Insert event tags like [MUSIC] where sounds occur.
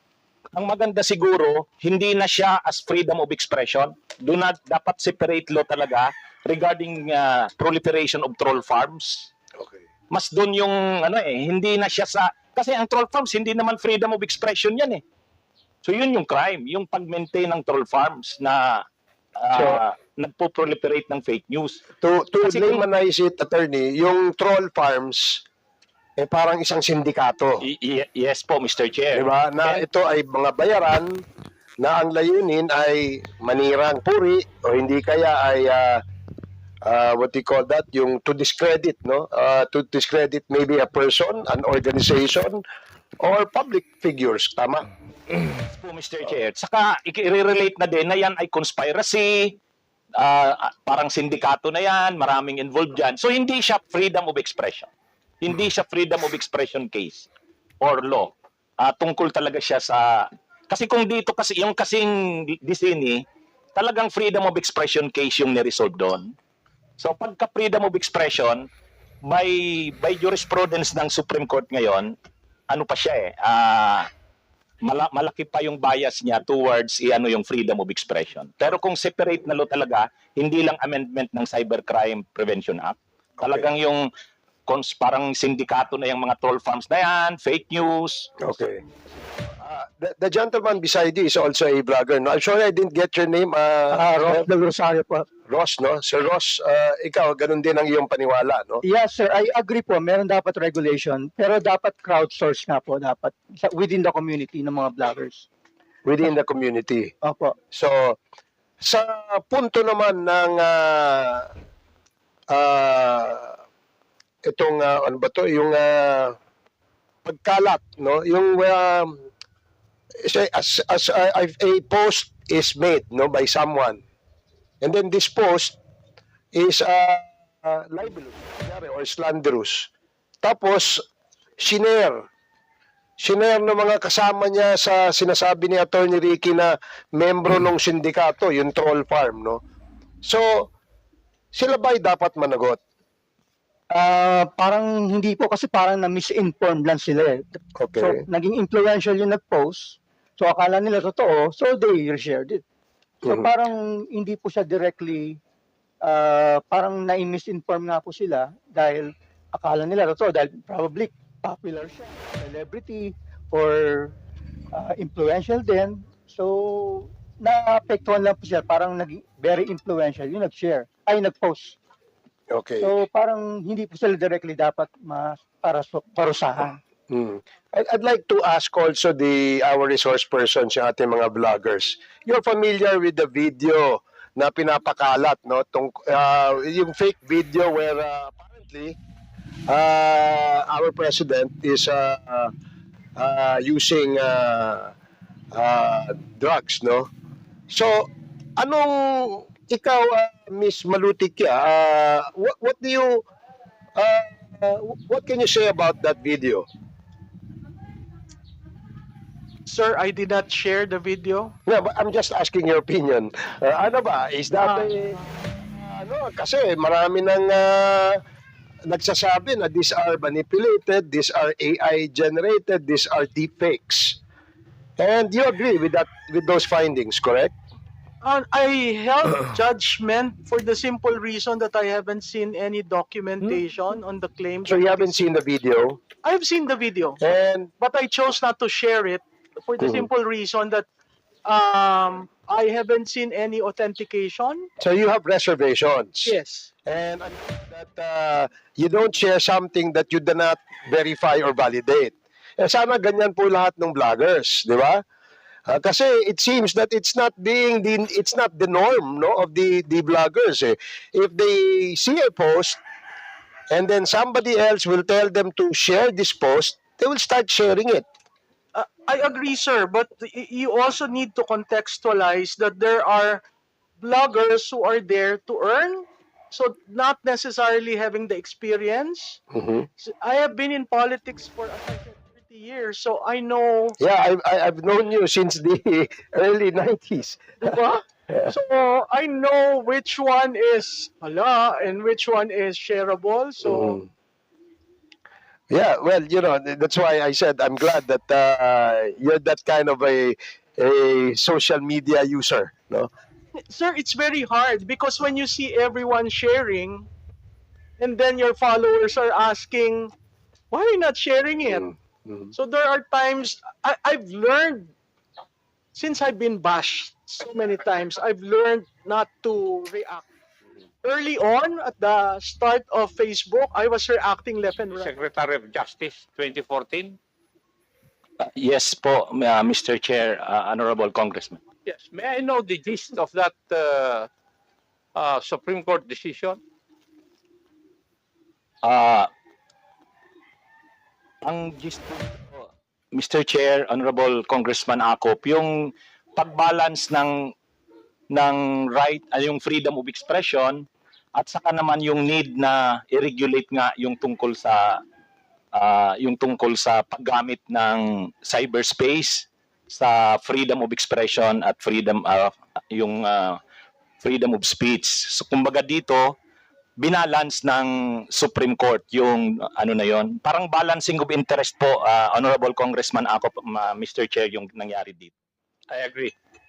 ang maganda siguro, hindi na siya as freedom of expression. Do not dapat separate law talaga regarding ah, proliferation of troll farms. Okay. Mas doon yung ano eh, hindi na siya sa kasi ang troll farms hindi naman freedom of expression yan eh. So yun yung crime, yung pag-maintain ng troll farms na ah, nagpo-proliferate ng fake news. To, to Kasi lamanize it, Attorney, yung troll farms, eh parang isang sindikato. Yes po, Mr. Chair. Di ba? Na And- ito ay mga bayaran na ang layunin ay manirang puri o hindi kaya ay ah, ah, what do you call that? Yung to discredit, no? Ah, to discredit maybe a person, an organization, or public figures. Tama? po, Mr. Chair. Saka, i-relate na din na yan ay conspiracy, ah, parang sindikato na yan, maraming involved dyan. So hindi siya freedom of expression. Hindi siya freedom of expression case or law. Ah, tungkol talaga siya sa kasi kung dito kasi yung kasing Disney, talagang freedom of expression case yung niresolve doon. So pagka freedom of expression by by jurisprudence ng Supreme Court ngayon, ano pa siya eh, ah mala- malaki pa yung bias niya towards i ano yung freedom of expression. Pero kung separate na law talaga, hindi lang amendment ng Cybercrime Prevention Act. Talagang yung cons parang sindikato na yung mga troll farms na yan, fake news. Okay. The, the gentleman beside you is also a vlogger. No? I'm sorry I didn't get your name. Uh, Ah, Ross Del Rosario po. Ross, no? Sir Ross, uh, ikaw, ganun din ang iyong paniwala, no? Yes, sir. I agree po. Meron dapat regulation. Pero dapat crowdsource nga po. Dapat sa- within the community ng mga vloggers. Within the community. Opo. So, sa punto naman ng uh, uh, itong uh, ano ba to, yung uh, pagkalat, no? Yung um, as as uh, if a post is made, no, by someone. And then this post is uh, uh, libelous or slanderous. Tapos shinare Shinare ng mga kasama niya sa sinasabi ni Attorney Ricky na membro ng sindikato, yung troll farm, no? So, sila ba'y dapat managot? Ah, parang hindi po kasi parang na-misinform lang sila eh. So, Okay. naging influential yung nag-post. So, akala nila totoo. So, they reshared it. So, Mhm. parang hindi po siya directly ah, parang na-misinform nga po sila dahil akala nila totoo dahil probably popular siya, celebrity or ah, influential din. So, naapektuhan lang po siya. Parang naging very influential yung nag-share. Ay, nag-post. Okay. So, parang hindi po sila directly dapat mas para parusahan. Hmm. I'd, like to ask also the our resource persons, yung ating mga vloggers. You're familiar with the video na pinapakalat, no? Tung, uh, yung fake video where uh, apparently uh, our president is uh, uh, using uh, uh, drugs, no? So, anong ikaw, uh, Miss Malutikya, uh, what, what do you, uh, uh, what can you say about that video? Sir, I did not share the video. No, but I'm just asking your opinion. Uh, ano ba? Is that a- ano, kasi marami nang uh, nagsasabi na these are manipulated, these are AI generated, these are deepfakes. And you agree with that with those findings, correct? Uh, I held judgment for the simple reason that I haven't seen any documentation on the claim. So you haven't seen the video I've seen the video, and but I chose not to share it for the Mhm. simple reason that um, I haven't seen any authentication. so you have reservations. Yes. And that uh, you don't share something that you do not verify or validate. Eh, sana ganyan po lahat ng vloggers, di ba? Ah, kasi it seems that it's not being the it's not the norm no of the the vloggers eh. If they see a post and then somebody else will tell them to share this post, they will start sharing it. I agree, sir, but you also need to contextualize that there are bloggers who are there to earn, so not necessarily having the experience. Mhm. So, I have been in politics for 30 years, so I know. Yeah, I, I I've known you since the [LAUGHS] early 90s. Diba? [LAUGHS] So I know which one is hala and which one is shareable. So Mhm. Yeah, well, you know, th- that's why I said I'm glad that uh, you're that kind of a a social media user, no? sir, it's very hard because when you see everyone sharing, and then your followers are asking, why are you not sharing it? Mm, mm. So there are times I, I've learned since I've been bashed so many times, I've learned not to react. Early on at the start of Facebook, I was reacting left and right. Secretary of Justice 2014. Uh, yes po, uh, Mr. Chair, uh, Honorable Congressman. Yes. May I know the gist of that uh, uh, Supreme Court decision? Ah, ang gist po, Mr. Chair, Honorable Congressman Akop, yung pagbalance ng ng right, ay yung freedom of expression at saka naman yung need na i-regulate nga yung tungkol sa ah, yung tungkol sa paggamit ng cyberspace sa freedom of expression at freedom ah, yung ah, freedom of speech. So kumbaga dito binalance ng Supreme Court yung ano na yon. Parang balancing of interest po ah, Honorable Congressman ako ma- Mr. Chair yung nangyari dito. I agree.